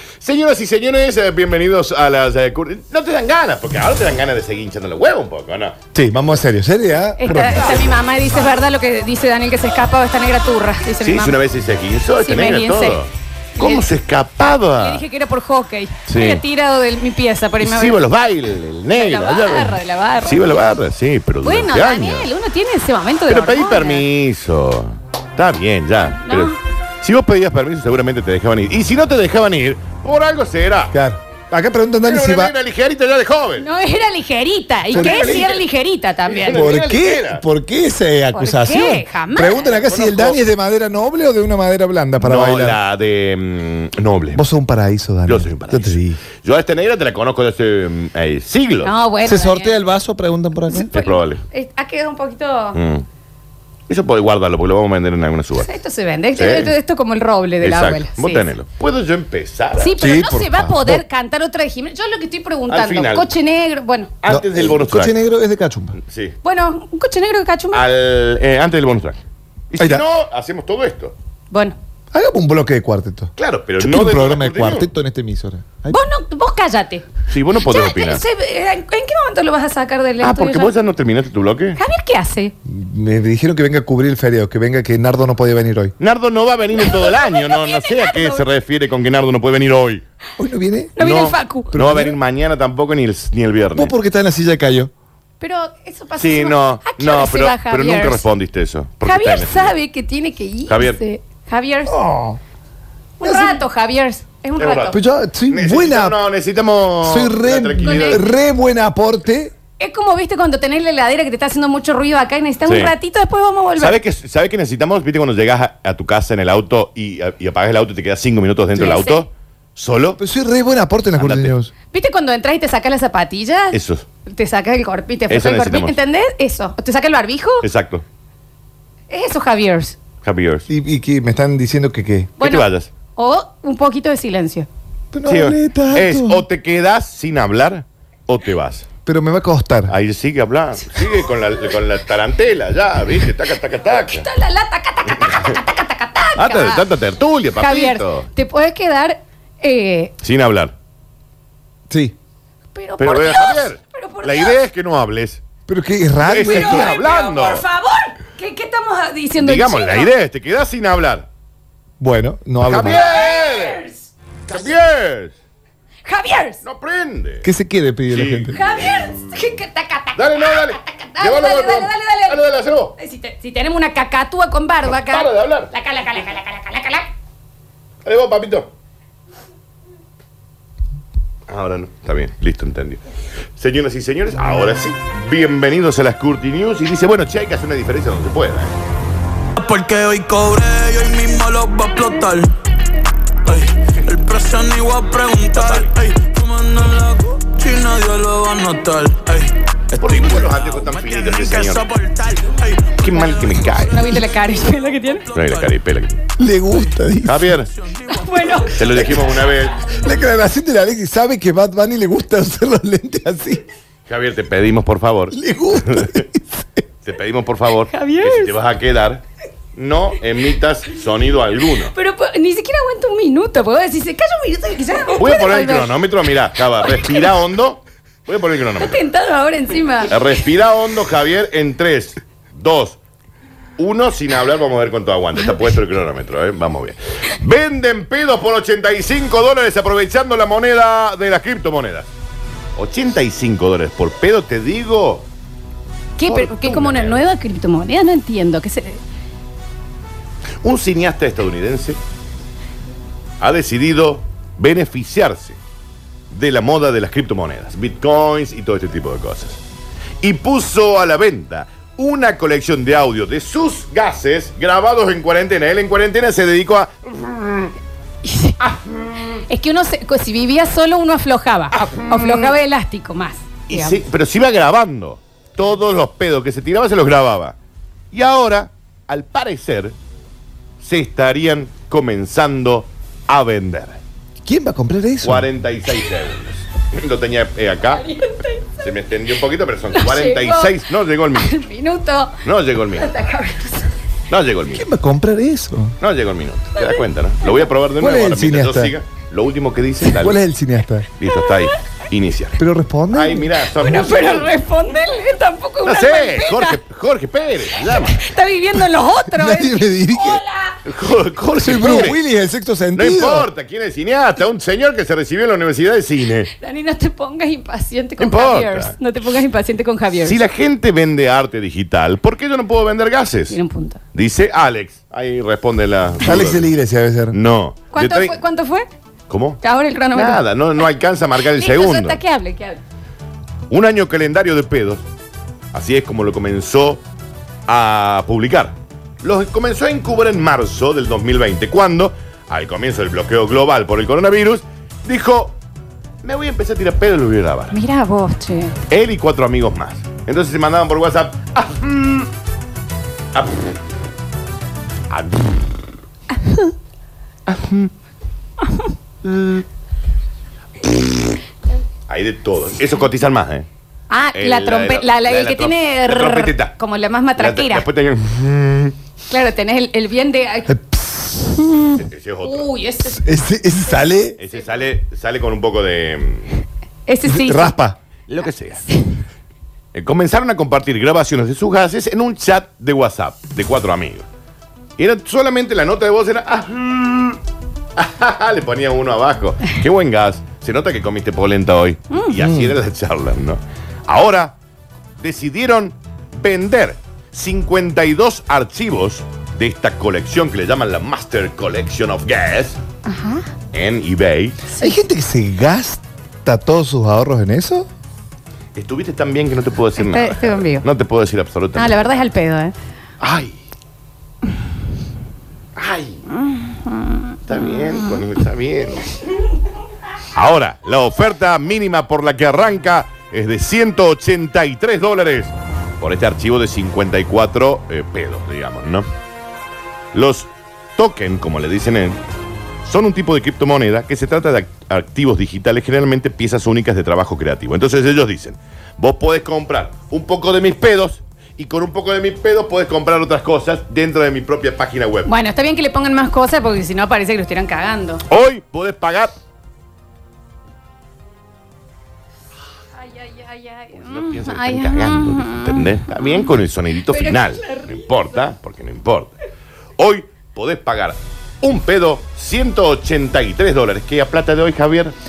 Señoras y señores, eh, bienvenidos a las... eh, cur- no te dan ganas, porque ahora te dan ganas de seguir hinchando los huevos un poco, ¿no? Sí, vamos en serio. Seria. Está, está mi mamá y dice, es verdad lo que dice Daniel que se escapa o está negra turra. Dice mi Sí, mamá. si una vez hice 15, Sí, sí, me negra guincé. todo. ¿Cómo Le- se escapaba? Le dije que era por hockey. Ah. Sí. Era tirado de mi pieza para Y irme a sí, ver. iba a los bailes, el negro. De la allá- barra, de la barra. Sí, iba a la barra, sí, pero durante Bueno, años. Daniel, uno tiene ese momento de Pero pedí hormonas. permiso. Está bien, ya. No. Pero si vos pedías permiso, seguramente te dejaban ir. Y si no te dejaban ir, por algo será. Claro. Acá preguntan Dani Era si una va. negra ligerita ya de joven. No, era ligerita. ¿Y Pero qué era si era ligera. ligerita también? Era- ¿Por qué? ¿Por qué esa ¿Por acusación? qué? Jamás. Preguntan acá si el Conozco- Dani es de madera noble o de una madera blanda para no, bailar. la de mm, noble. Vos sos un paraíso, Dani. Yo soy un paraíso. Yo te dije. Yo a esta negra te la conozco desde mm, eh, siglos. No, bueno. ¿Se Daniel. sortea el vaso? Preguntan por acá. Es probable. Eh, Ha quedado un poquito. Mm. Eso podés guardarlo porque lo vamos a vender en alguna subasta. Esto se vende. Esto, Sí. esto- esto es como el roble de la Exacto. abuela. Vos Sí, tenelo. ¿Puedo yo empezar? Sí, pero Sí, no por se va a favor. poder cantar otra de Jiménez. Yo lo que estoy Al preguntando, final. coche negro, bueno, Antes No, del el bonus Eh, coche track. negro es de cachumba. Sí. bueno, un coche negro de cachumba. Al, eh, antes del bonus track. Y Ahí si está. no, hacemos todo esto. Bueno, Hagamos un bloque de cuarteto. Claro, pero Yo no quiero un dentro programa la de cortina. cuarteto en esta emisora. Ay, vos no, vos cállate. Sí, vos no podés Ya, opinar. se- eh, ¿En en qué momento lo vas a sacar del Ah, estudio porque ya? vos ya no terminaste tu bloque. Javier, ¿qué hace? Me dijeron que venga a cubrir el feriado, que venga que Nardo no podía venir hoy. Nardo no va a venir en todo el año. No, no viene sé a qué Nardo. se refiere con que Nardo no puede venir hoy. ¿Hoy no viene? No viene el Facu. No va a venir mañana tampoco ni el, ni el viernes. ¿Vos por qué estás en la silla de callo? Pero eso pasa. Sí, no, ¿A qué hora no, se pero, va pero Javier? nunca respondiste eso. porque Javier está en el- sabe que tiene que irse. Javier. Javier. Oh, Un rato, Javier. Es un Es un rato. rato. pero yo soy Necesitamos- buena. No, necesitamos. Soy la re, tranquilidad. Con re buen aporte. Es como, viste, cuando tenés la heladera que te está haciendo mucho ruido acá y necesitas Sí. un ratito, después vamos a volver. ¿Sabes qué, ¿Sabes qué necesitamos? ¿Viste cuando llegas a, a tu casa en el auto y, y apagas el auto y te quedas cinco minutos dentro Sí, del sí. Pues, auto? ¿Solo? Pero soy re buen aporte en las Ándate. cortinas. ¿Viste cuando entras y te sacas las zapatillas? Eso. Te sacas el corpi, te Eso frotás el corpi, necesitamos. ¿entendés? Eso. ¿Te saca el barbijo? Exacto. Es eso, Javier. Javier. Y, y que me están diciendo que qué. te vayas. O un poquito de silencio. Pero, Sí, no hablé tanto. es o te quedas sin hablar o te vas. Pero me va a costar. Ahí sigue hablando, sigue con la, con la tarantela ya, ¿viste? Taca, taca, taca. Está la lata, taca, taca, taca, taca, taca, taca, taca. Hasta de tanta tertulia, papito. Javier, te puedes quedar. eh, Sin hablar. Sí. pero, Pero, por eh, Dios. Javier, pero por la Dios. idea es que no hables. Pero que es raro. Ese- Pero, Estoy eh, hablando. pero, Por favor. ¿Qué, qué estamos diciendo en Digamos, chino? la idea es te quedas sin hablar. Bueno, no hablo más. ¡Javier! ¡Javier! Javier. ¡No prende! Que se quede, pide la Sí. gente. Javier. ¿qué- qué- taca, taca, Dale, no, dale. taca, Llévalo, dale, dale, dale, dale, dale. dale, dale, hacelo. Eh, Si, te- si tenemos una cacatúa con barba acá. Para de hablar. La cala, cala, cala, cala, cala, cala. Dale vos, papito. Ahora no. Está bien, listo, entendido. Señoras y señores, ahora sí. Bienvenidos a las Curti News. Y dice, bueno, che, hay que hacer una diferencia donde se pueda. ¿eh? Porque hoy cobré y hoy mismo los va a explotar. ya ni voy a preguntar. Ey, fumando en la China, Dios lo va a notar. Ey, ¿Por qué los anteojos me están finitos tienen ese que señor? soportar. Ey, Qué mal que me cae. No viste la cara la que tiene. No hay la caripela. que- Le gusta, dice. Javier, Bueno, te lo dijimos una vez. La aclaración de la Alexis sabe que Bad Bunny le gusta usar los lentes así. Javier, te pedimos por favor. Le gusta. Te pedimos por favor. Javier. Que si te vas a quedar, no emitas sonido alguno. pero po- ni siquiera aguanta un minuto. Puedo decir, se calla un minuto y quizás. Voy a poner el cronómetro, mirá, Java, respira hondo. Voy a poner el cronómetro. Tentado ahora encima. Respira hondo, Javier, en 3, 2, 1, sin hablar, vamos a ver cuánto aguanta. Está puesto el cronómetro, ¿eh? vamos bien. Venden pedos por 85 dólares aprovechando la moneda de las criptomonedas. 85 dólares por pedo, te digo. ¿Qué? Pero, ¿Qué como una nueva criptomoneda? No entiendo. ¿Qué se... Un cineasta estadounidense ha decidido beneficiarse de la moda de las criptomonedas, bitcoins y todo este tipo de cosas. Y puso a la venta una colección de audio de sus gases grabados en cuarentena. Él en cuarentena se dedicó a... Es que uno, se- si vivía solo, uno aflojaba. Af- Aflojaba elástico más. Ah. y digamos. se- pero se iba grabando. Todos los pedos que se tiraba se los grababa. Y ahora, al parecer, se estarían comenzando a vender. ¿Quién va a comprar eso? 46 euros. Lo tenía eh, acá. Se me extendió un poquito, pero son No 46. No llegó el minuto. El minuto. No llegó el minuto. No llegó el minuto. ¿Quién va a comprar eso? No llegó el minuto. ¿Te das cuenta, no? Lo voy a probar de ¿Cuál nuevo. es el ahora, mientras yo cineasta? siga. Lo último que dice. dale. ¿Cuál es el cineasta? Listo, está ahí. Iniciar. Pero responde. Ay, mira, son Bueno, músicos. pero responderle tampoco es No una sé, almacena. Jorge, Jorge Pérez. se Llama. Está viviendo en los otros. Nadie ¿eh? me dirige. Hola. Jo- Jorge Soy Bruce Pérez. Willis, el sexto No sentido. importa quién es cineasta, un señor que se recibió en la Universidad de Cine. Dani, no te pongas impaciente con No importa. Javier. No te pongas impaciente con Javier. Si la gente vende arte digital, ¿por qué yo no puedo vender gases? Tiene un punto. Dice Alex. Ahí responde la. Alex de la iglesia debe ser. No. ¿Cuánto De tre- fue? ¿Cuánto fue? ¿Cómo? Ahora el cronómetro. Nada, no, no alcanza a marcar el Listo, ya segundo. está, que hable, que hable. Un año calendario de pedos. Así es como lo comenzó a publicar. Los comenzó a encubrir en marzo del 2020, cuando, al comienzo del bloqueo global por el coronavirus, dijo: Me voy a empezar a tirar pedos y lo voy a grabar. Mira vos, che. Él y cuatro amigos más. Entonces se mandaban por WhatsApp. "Ah, mm, ah, mm, ah, mm, ah, mm, mm". Hay de todo. Eso cotizan más, ¿eh? Ah, El- la trompeta, la, la- la- el la que trom- tiene la rrr, trompetita. como la más La- matraquera. Después tenían. claro, tenés el, el bien de. ay, Ese es otro. Uy, ese, Ese, ese sale. Ese sale, sale con un poco de. mm, ese sí. Raspa. Lo que sea. Eh, Comenzaron a compartir grabaciones de sus gases en un chat de WhatsApp de cuatro amigos. Y era solamente la nota de voz era. "Ah, mm". Le ponía uno abajo. Qué buen gas. Se nota que comiste polenta hoy. Y así era la charla, ¿no? Ahora decidieron vender 52 archivos de esta colección que le llaman la Master Collection of Gas en eBay. ¿Hay gente que se gasta todos sus ahorros en eso? Estuviste tan bien que no te puedo decir Estoy- nada. estoy en vivo. No te puedo decir Ah, absolutamente la verdad es al pedo, ¿eh? Ay. Ay. Está bien, Connie, está bien. Ahora, la oferta mínima por la que arranca es de 183 dólares por este archivo de 54 eh, pedos, digamos, ¿no? Los token, como le dicen en, son un tipo de criptomoneda que se trata de act- activos digitales, generalmente piezas únicas de trabajo creativo. Entonces ellos dicen, vos podés comprar un poco de mis pedos y con un poco de mis pedos podés comprar otras cosas dentro de mi propia página web. Bueno, está bien que le pongan más cosas porque si no parece que lo estuvieran cagando. Hoy podés pagar... Ay, ay, ay, ay. No pienso que Ay, estén cagando, ajá. ¿viste? ¿entendés? Está bien con el sonidito Pero final. qué No importa, porque no importa. Hoy podés pagar un pedo 183 dólares. ¿Qué a plata de hoy, Javier?